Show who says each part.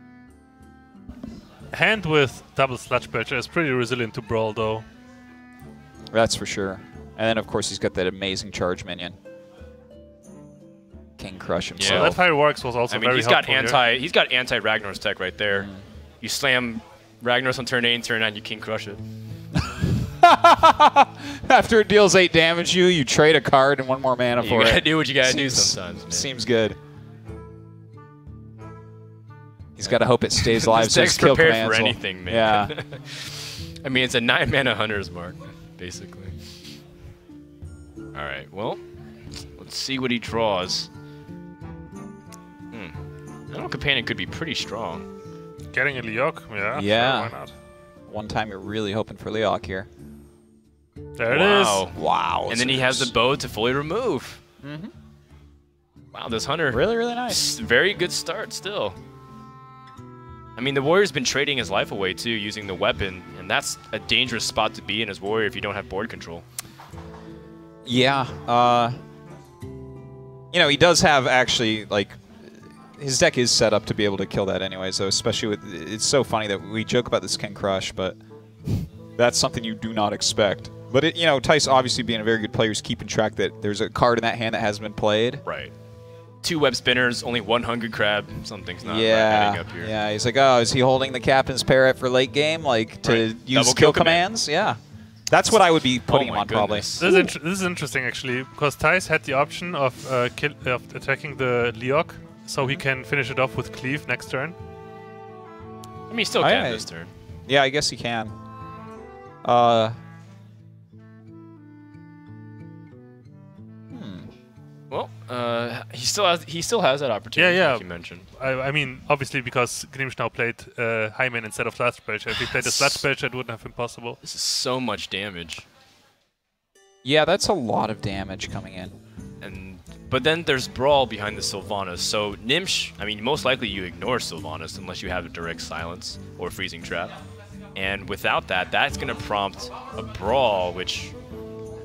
Speaker 1: Hand with double Sludge Belcher is pretty resilient to brawl, though.
Speaker 2: That's for sure. And then of course he's got that amazing charge minion. King Krush
Speaker 1: So
Speaker 2: himself.
Speaker 1: that Fireworks was also
Speaker 3: I mean,
Speaker 1: very
Speaker 3: he's got
Speaker 1: helpful here.
Speaker 3: anti he's got anti Ragnar's tech right there.
Speaker 2: Mm.
Speaker 3: You slam Ragnaros on turn eight and turn nine, you king krush it.
Speaker 2: After it deals eight damage you, you trade a card and one more mana
Speaker 3: You
Speaker 2: for
Speaker 3: gotta
Speaker 2: it.
Speaker 3: do what you gotta do sometimes, man.
Speaker 2: Seems good. He's got to hope it stays alive.
Speaker 3: this
Speaker 2: so
Speaker 3: deck's
Speaker 2: his kill
Speaker 3: prepared for
Speaker 2: will-
Speaker 3: anything, man.
Speaker 2: Yeah.
Speaker 3: I mean, it's a nine mana hunter's mark, basically. All right, well, let's see what he draws. Hmm. Animal Companion could be pretty strong.
Speaker 1: Getting a Leokk, yeah.
Speaker 2: Yeah.
Speaker 1: Sure, why not?
Speaker 2: One time you're really hoping for Leokk here.
Speaker 1: There it is.
Speaker 3: wow.
Speaker 2: Wow.
Speaker 3: And then he has the bow to fully remove.
Speaker 2: Mm -hmm.
Speaker 3: Wow, this hunter.
Speaker 2: Really, really nice.
Speaker 3: Very good start still. I mean, the warrior's been trading his life away too, using the weapon, and that's a dangerous spot to be in as warrior if you don't have board control.
Speaker 2: Yeah. Uh, you know, he does have actually like his deck is set up to be able to kill that anyway. So especially with it's so funny that we joke about this King Krush, but that's something you do not expect. But it, you know, Thijs obviously being a very good player is keeping track that there's a card in that hand that hasn't been played.
Speaker 3: Right. Two web spinners, only one hungry crab. Something's not right
Speaker 2: yeah,
Speaker 3: adding up here.
Speaker 2: yeah. He's like, oh, is he holding the captain's parrot for late game, like to
Speaker 3: Right.
Speaker 2: use
Speaker 3: Double
Speaker 2: kill
Speaker 3: kill command.
Speaker 2: commands? Yeah, that's what I would be putting
Speaker 3: Oh
Speaker 2: him
Speaker 3: my
Speaker 2: on probably.
Speaker 1: This is, this is interesting actually, because Thijs had the option of, uh, kill- of attacking the Leokk, so he can finish it off with Cleave next turn.
Speaker 3: I mean, he still can
Speaker 2: aye.
Speaker 3: this turn.
Speaker 2: Yeah, I guess he can. Uh.
Speaker 3: Uh, he still has he still has that opportunity.
Speaker 1: Yeah, yeah.
Speaker 3: Like you mentioned.
Speaker 1: I, I mean, obviously because Gnimsh now played uh, Highmane instead of Sludge Belcher. If he played the Sludge Belcher, it wouldn't have been possible.
Speaker 3: This is so much damage,
Speaker 2: Yeah, that's a lot of damage coming in.
Speaker 3: and but then there's brawl behind the Sylvanas. So Gnimsh, I mean, most likely you ignore Sylvanas unless you have a direct silence or freezing trap. And without that, that's gonna prompt a brawl, which